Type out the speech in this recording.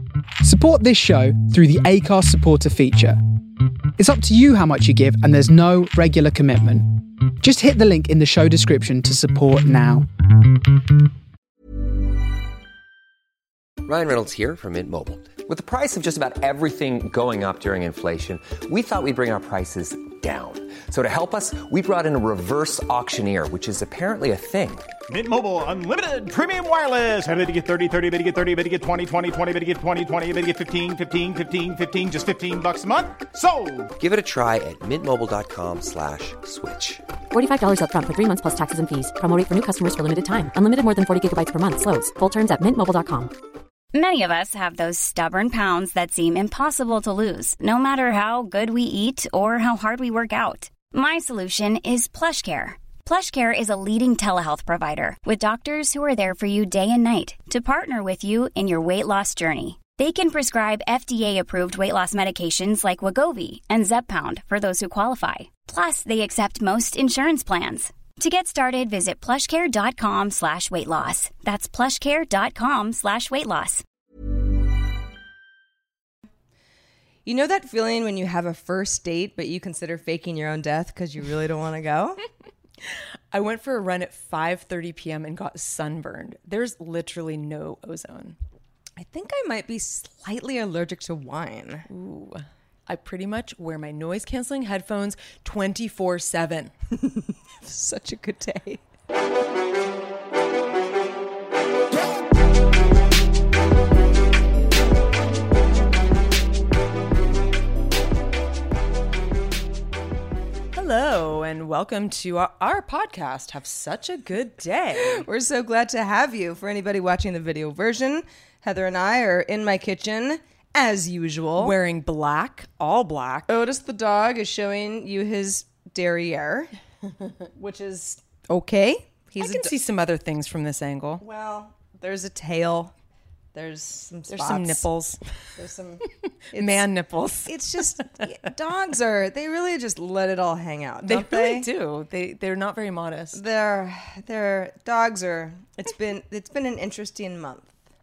Support this show through the ACARS supporter feature. It's up to you how much you give, and there's no regular commitment. Just hit the link in the show description to support now. Ryan Reynolds here from Mint Mobile. With the price of just about everything going up during inflation, we thought we'd bring our prices down. So to help us, we brought in a reverse auctioneer, which is apparently a thing. Mint Mobile unlimited premium wireless. Ready to get 30, 30, bit to get 30, bit to get 20, 20, 20, bit to get 20, 20, bit to get 15, 15, 15, 15 just 15 bucks a month. So, Give it a try at mintmobile.com slash switch. $45 upfront for three months plus taxes and fees. Promo rate for new customers for limited time. Unlimited more than 40 gigabytes per month. Slows. Full terms at mintmobile.com. Many of us have those stubborn pounds that seem impossible to lose, no matter how good we eat or how hard we work out. My solution is PlushCare. PlushCare is a leading telehealth provider with doctors who are there for you day and night to partner with you in your weight loss journey. They can prescribe FDA-approved weight loss medications like Wagovi and Zepbound for those who qualify. Plus, they accept most insurance plans. To get started, visit plushcare.com slash weight loss. That's plushcare.com slash weight loss. You know that feeling when you have a first date, but you consider faking your own death because you really don't want to go? I went for a run at 5:30 p.m. and got sunburned. There's literally no ozone. I think I might be slightly allergic to wine. Ooh. I pretty much wear my noise canceling headphones 24/7. Such a good day. Hello and welcome to our, our podcast. Have such a good day. We're so glad to have you. For anybody watching the video version, Heather and I are in my kitchen as usual. Wearing black, all black, Otis the dog is showing you his derriere, which is okay. He's I can a do- see some other things from this angle. well. There's a tail. There's some. There's some spots. nipples, There's some. man nipples. It's just dogs are. They really just let it all hang out. They don't really do. They they're not very modest. Their their dogs are. It's been it's been an interesting month.